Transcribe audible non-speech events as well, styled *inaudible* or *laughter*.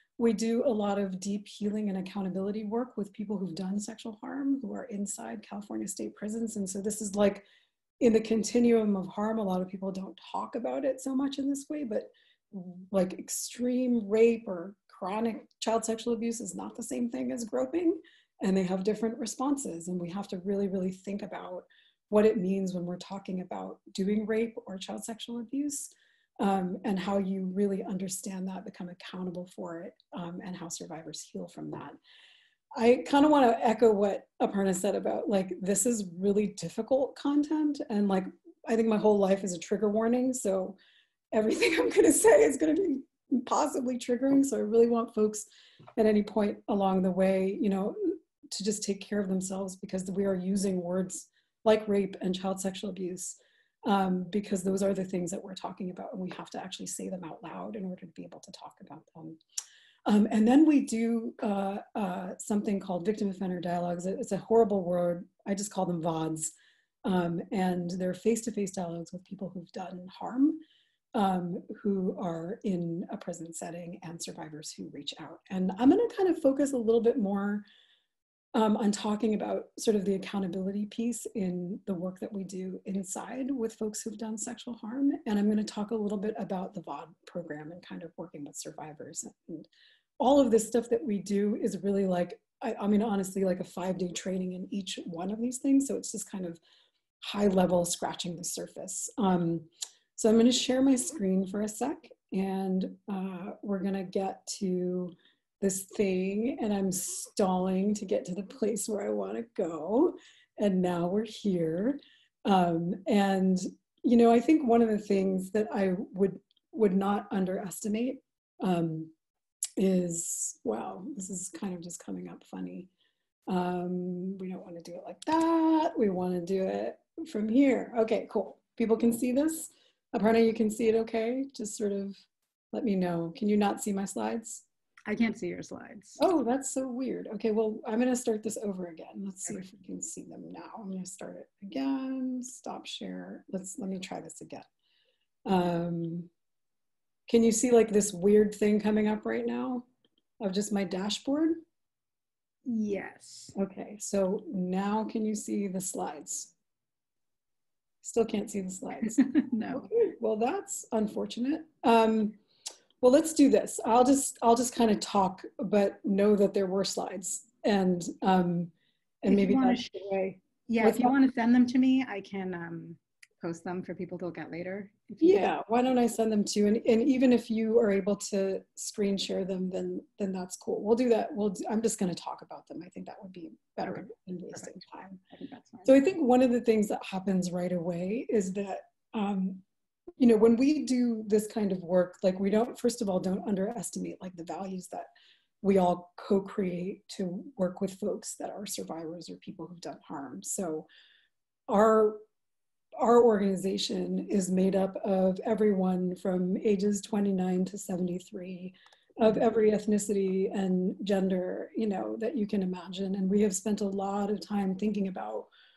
We do a lot of deep healing and accountability work with people who've done sexual harm who are inside California state prisons. And so this is like in the continuum of harm, a lot of people don't talk about it so much in this way, but like extreme rape or chronic child sexual abuse is not the same thing as groping and they have different responses and we have to really really think about what it means when we're talking about doing rape or child sexual abuse um, and how you really understand that become accountable for it um, and how survivors heal from that. I kind of want to echo what aparna said about like this is really difficult content and like i think my whole life is a trigger warning so everything *laughs* i'm going to say is going to be possibly triggering so i really want folks at any point along the way you know to just take care of themselves because we are using words like rape and child sexual abuse um, because those are the things that we're talking about and we have to actually say them out loud in order to be able to talk about them. Um, and then we do uh, uh, something called victim offender dialogues. It's a horrible word. I just call them VODs. Um, and they're face-to-face dialogues with people who've done harm, um, who are in a prison setting and survivors who reach out. And I'm gonna kind of focus a little bit more um, on talking about sort of the accountability piece in the work that we do inside with folks who've done sexual harm. And I'm going to talk a little bit about the VOD program and kind of working with survivors. And all of this stuff that we do is really like, I, I mean, honestly, like a five day training in each one of these things. So it's just kind of high level scratching the surface. Um, so I'm going to share my screen for a sec and uh, we're going to get to this thing and I'm stalling to get to the place where I want to go. And now we're here. Um, and, you know, I think one of the things that I would would not underestimate um, is, wow, this is kind of just coming up funny. Um, we don't want to do it like that. We want to do it from here. Okay, cool. People can see this. Aparna, you can see it okay? Just sort of let me know. Can you not see my slides? I can't see your slides. Oh, that's so weird. Okay, well, I'm going to start this over again. Let's see if we can see them now. I'm going to start it again. Stop share. Let's let me try this again. Um, can you see like this weird thing coming up right now of just my dashboard? Yes. Okay, so now can you see the slides? Still can't see the slides. *laughs* no. Okay, well, that's unfortunate. Um, well, let's do this. I'll just I'll just kind of talk, but know that there were slides, and um, and If maybe that's the way. Yeah, What's if you that? want to send them to me, I can um, post them for people to look at later. Yeah, why don't I send them to you? And, and even if you are able to screen share them, then then that's cool. We'll do that. We'll. Do, I'm just going to talk about them. I think that would be better Okay, than wasting time. I think that's fine. So I think one of the things that happens right away is that, um, you know, when we do this kind of work, like we don't, first of all, don't underestimate like the values that we all co-create to work with folks that are survivors or people who've done harm. So our our organization is made up of everyone from ages 29 to 73 of every ethnicity and gender you know that you can imagine and we have spent a lot of time thinking about